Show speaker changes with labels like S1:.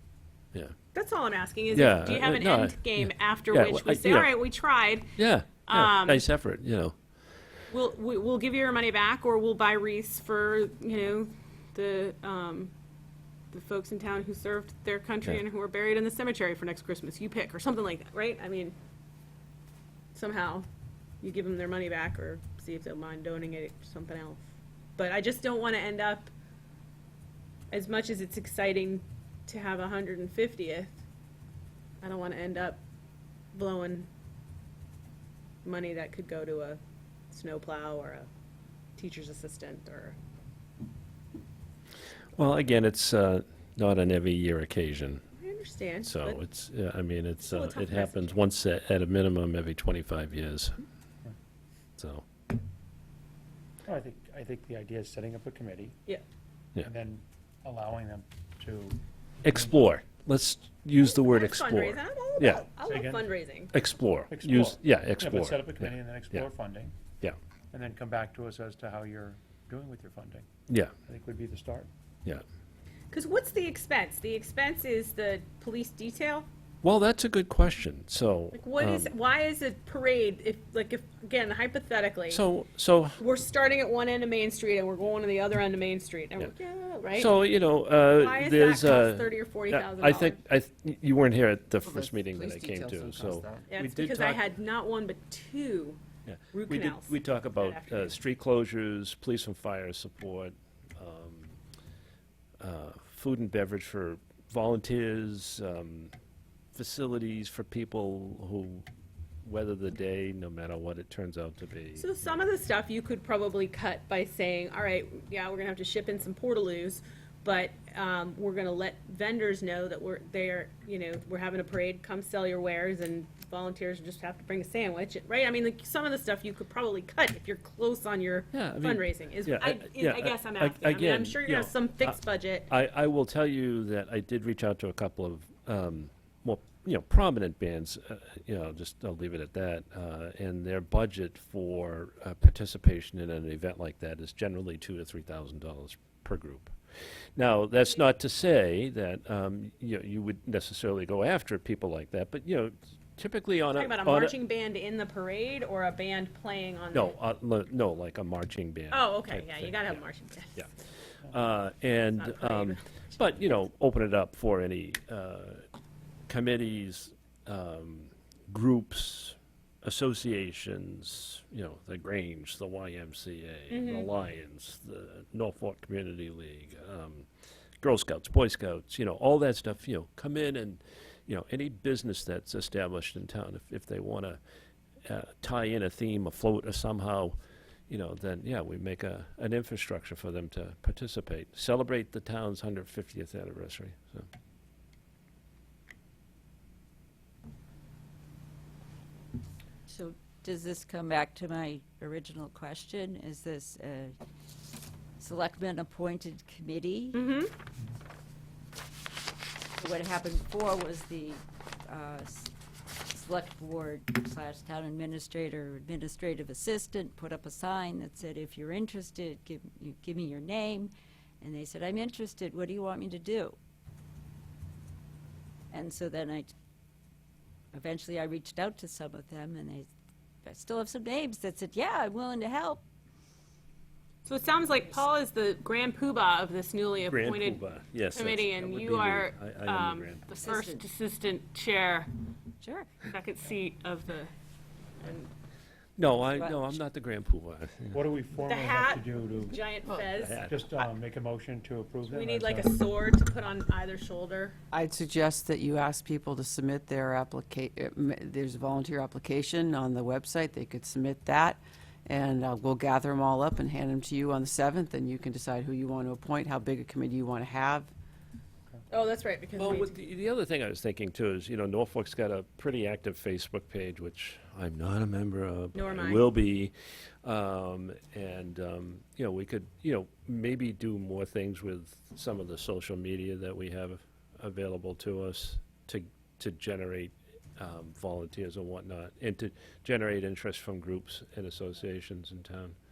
S1: yeah,
S2: That's all I'm asking is,
S1: Yeah,
S2: do you have
S1: uh,
S2: an
S1: no,
S2: end game after
S1: yeah,
S2: which
S1: well,
S2: we
S1: I-
S2: say,
S1: you know-
S2: all right, we tried,
S1: yeah, yeah,
S2: Um,
S1: nice effort, you know.
S2: we'll, we- we'll give you your money back or we'll buy wreaths for, you know, the, um, the folks in town who served their country
S1: Yeah.
S2: and who are buried in the cemetery for next Christmas, you pick, or something like that, right? I mean, somehow you give them their money back or see if they'll mind donating it to something else. But I just don't want to end up, as much as it's exciting to have a hundred and fiftieth, I don't want to end up blowing money that could go to a snowplow or a teacher's assistant or,
S1: Well, again, it's uh, not an every year occasion,
S2: I understand.
S1: so
S2: but-
S1: it's. yeah, I mean, it's
S2: Still a
S1: uh,
S2: tough
S1: it happens once at, at a minimum every twenty five years. So
S3: No, I think, I think the idea is setting up a committee
S2: Yeah,
S1: Yeah.
S3: and then allowing them to,
S1: explore. Let's use the word
S2: That's
S1: explore.
S2: fundraising. I'm all
S1: Yeah.
S2: about, I
S3: Say
S2: love
S3: again?
S2: fundraising.
S1: Explore.
S3: Explore.
S1: Use yeah.
S3: yeah,
S1: Explore.
S3: but set up a committee and then explore funding,
S1: Yeah.
S3: and then come back to us as to how you're doing with your funding,
S1: Yeah.
S3: I think would be the start.
S1: Yeah.
S2: Because what's the expense? The expense is the police detail?
S1: Well, that's a good question. So um,
S2: Like, what is, why is a parade, if, like, if, again, hypothetically,
S1: So so
S2: we're starting at one end of Main Street and we're going to the other end of Main Street, and we're, yeah, right?
S1: so you know
S2: Why
S1: uh,
S2: is
S1: there's
S2: that
S1: uh,
S2: cost thirty or forty
S1: yeah,
S2: thousand
S1: I
S2: dollars?
S1: think I th- you weren't here at the
S4: Well,
S1: first
S4: the
S1: meeting that I
S4: police
S1: came
S4: details
S1: to.
S4: don't cost
S1: So
S4: that.
S1: we
S2: That's
S1: did
S2: because I
S1: talk-
S2: had not one but two.
S1: Yeah.
S2: root
S1: We did,
S2: canals
S1: we talk about uh,
S2: afternoon.
S1: street closures, police and fire support, um, uh, food and beverage for volunteers, um, facilities for people who weather the day, no matter what it turns out to be.
S2: So some of the stuff you could probably cut by saying, all right, yeah, we're gonna have to ship in some portaloos, but, um, we're gonna let vendors know that we're, they're, you know, we're having a parade, come sell your wares, and volunteers just have to bring a sandwich, right? I mean, like, some of the stuff you could probably cut if you're close on your
S1: Yeah, I mean,
S2: fundraising, is,
S1: yeah,
S2: I,
S1: I- yeah,
S2: I guess I'm
S1: I-
S2: asking. I mean, I'm
S1: again,
S2: sure you
S1: you
S2: have
S1: know,
S2: some fixed budget.
S1: I, I will tell you that I did reach out to a couple of um, more, you know, prominent bands. Uh, you know, just I'll leave it at that. Uh, and their budget for uh, participation in an event like that is generally two to three thousand dollars per group. Now, that's not to say that um, you know, you would necessarily go after people like that, but you know, typically on a,
S2: Talking about a
S1: on
S2: marching band in the parade or a band playing on?
S1: no, uh, le- no, like a marching band.
S2: Oh, okay,
S1: type
S2: yeah, you
S1: thing,
S2: gotta have
S1: yeah.
S2: a marching band.
S1: Yeah. Uh, And,
S2: Not parade,
S1: um,
S2: but-
S1: but, you know, open it up for any uh, committees, um, groups, associations, you know, the Grange, the YMCA, the Lions, the Norfolk Community League, um, Girl Scouts, Boy Scouts, you know, all that stuff, you know, come in and, you know, any business that's established in town, if, if they want to uh, tie in a theme, a float, or somehow, you know, then, yeah, we make a, an infrastructure for them to participate. Celebrate the town's 150th anniversary, so.
S4: So does this come back to my original question? Is this a selectman-appointed committee?
S2: Mhm.
S4: What happened before was the uh, s- select board slash town administrator, administrative assistant put up a sign that said, if you're interested, give, you- give me your name. And they said, I'm interested, what do you want me to do? And so then I, eventually I reached out to some of them and they, I still have some names that said, yeah, I'm willing to help.
S2: So it sounds like Paul is the grand poobah of this newly
S1: Grand
S2: appointed
S1: poobah, yes. that's-
S2: committee,
S1: that
S2: and
S1: would
S2: you
S1: be me.
S2: are
S1: I- I am the
S2: um,
S1: grand-
S2: the first assistant chair,
S4: Sure.
S2: second seat of the, and
S1: No, I,
S4: But-
S1: no, I'm not the grand poobah.
S3: What do we formally have to
S2: hat.
S3: do
S2: giant
S4: Well,
S2: fez.
S3: to,
S1: hat.
S3: just uh, make a motion to approve uh, that?
S2: We
S3: or
S2: need
S3: is
S2: like
S3: that-
S2: a sword to put on either shoulder.
S5: I'd suggest that you ask people to submit their applica, uh, m- there's a volunteer application on the website, they could submit that, and uh, we'll gather them all up and hand them to you on the 7th, and you can decide who you want to appoint, how big a committee you want to have.
S2: Oh, that's right, because
S1: Well,
S2: we,
S1: with the, the other thing I was thinking too is, you know, Norfolk's got a pretty active Facebook page, which I'm not a member of. but
S2: Nor am I.
S1: Will be, um, and um, you know, we could, you know, maybe do more things with some of the social media that we have available to us to to generate um, volunteers and whatnot, and to generate interest from groups and associations in town.